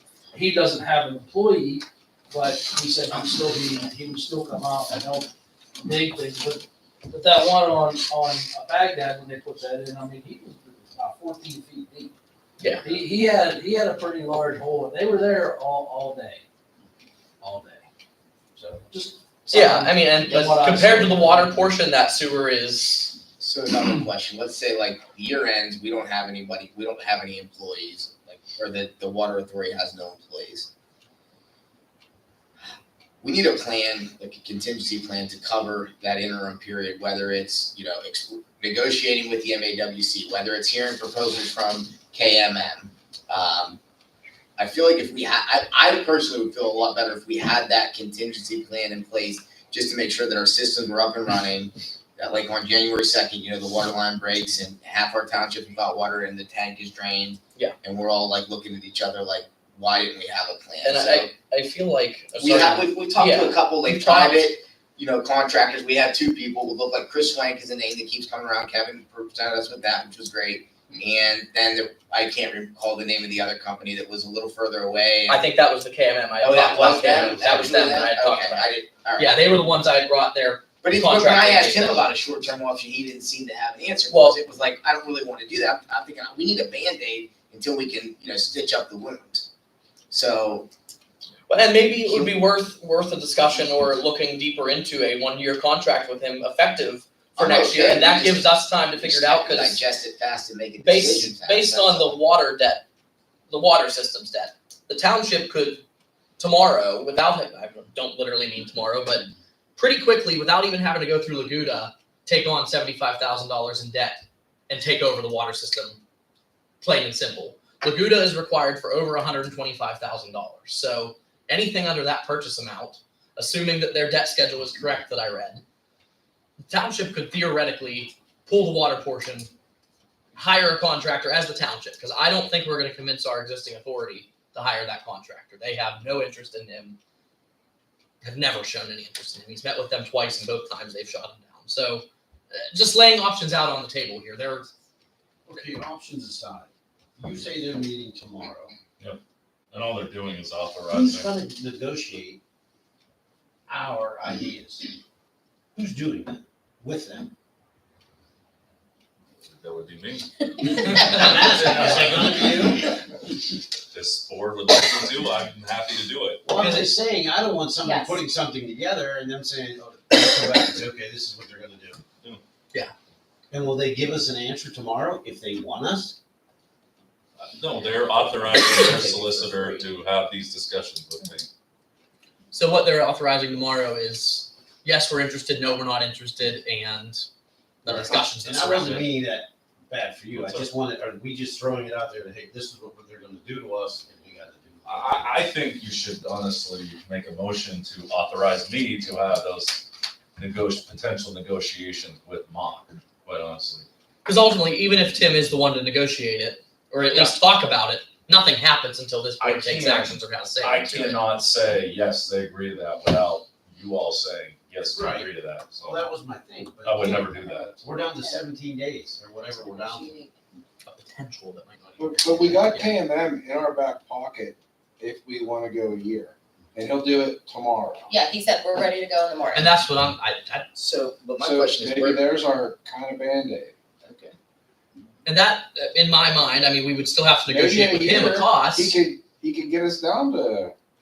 he doesn't have an employee, but he said he'd still be, he would still come out and help make things, but, but that one on, on Baghdad, when they put that in, I mean, he was about fourteen feet deep. Yeah. He, he had, he had a pretty large hole, and they were there all, all day, all day, so just. yeah, I mean, and That's what I was compared to the saying. water portion, that sewer is, So another question, let's say like year ends, we don't have anybody, we don't have any employees, like, or the, the water authority has no employees. We need a plan, like a contingency plan to cover that interim period, whether it's, you know, ex- negotiating with the MAWC, whether it's hearing proposals from KMM. Um, I feel like if we had, I, I personally would feel a lot better if we had that contingency plan in place just to make sure that our systems were up and running, that like on January second, you know, the water line breaks and half our township is without water and the tank is drained. Yeah. And we're all like looking at each other like, why didn't we have a plan? and So- I, I feel like. we have, we, we talked to a couple We like talked. private, you know, contractors, we had two people who look like Chris Swank is a name that keeps coming around, Kevin presented us with that, which was great. And then there- I can't recall the name of the other company that was a little further away. I think that was the KMM I had Oh, that talked about. was them, KMM. That was them that I had talked Okay, about. I did, alright. Yeah, they were the ones I had brought there. But even when I contractor did asked him that. about a short-term option, he didn't seem to have an answer. Well- because it was like, I don't really want to do that. I'm thinking we need a band-aid until we can, you know, stitch up the wound. So But and maybe it would be worth worth a discussion or looking deeper into a one year contract with him effective for I'm next year, okay. and that We gives us time to figure it out because digest it fast and make a decision based fast. based on the water debt, the water system's debt, the township could tomorrow without it. I don't literally mean tomorrow, but pretty quickly without even having to go through Laguda, take on seventy five thousand dollars in debt and take over the water system. Plain and simple, Laguda is required for over one hundred and twenty five thousand dollars. So anything under that purchase amount, assuming that their debt schedule is correct that I read, the township could theoretically pull the water portion hire a contractor as the township because I don't think we're going to convince our existing authority to hire that contractor. They have no interest in him. Have never shown any interest in him. He's met with them twice, and both times they've shot him down. So, uh, just laying options out on the table here. There, Okay, options aside, you say they're meeting tomorrow, And all they're doing is who's authorizing. gonna negotiate our ideas? Who's doing that with them? That would be me. Is it If This board would like to do, I'm happy to do it. Well, I'm just saying, I don't want someone Yes. putting something together and them saying, oh, that's correct, it's okay, this is what they're gonna Yeah. do. Yeah. And will they give us an answer tomorrow if they want us? No, they're authorizing their solicitor to have these discussions with me. so what they're authorizing tomorrow is yes, we're interested. No, we're not interested, and the discussions that And I surround wasn't it. meaning that bad for you, I What's just wanted, are we just throwing it out there that, hey, this is what they're gonna do to us and we gotta do. it? I, I think you should honestly make a motion to authorize me to have those negoti potential negotiations with Mock, quite honestly. Because ultimately, even if Tim is the one to negotiate it or at least talk about it, nothing happens until this I board takes can't- actions or kind of say. I cannot say, yes, they agree to that without you all saying, yes, we agree to that, Well, so that was my thing, but. I would never do that. We're down to seventeen days or whatever we're down to. a potential that might not. even But, but we got happen. KMM in our back pocket if we wanna go a year, and he'll do it tomorrow. Yeah, he said, we're ready to go in the morning. And that's what I'm, I, I, So, but my So question is, Maybe where, there's our kind of Band-Aid. okay, and that, uh, in my mind, I mean, we would still have to Maybe negotiate with a him a year, He cost, could, he could get us down to,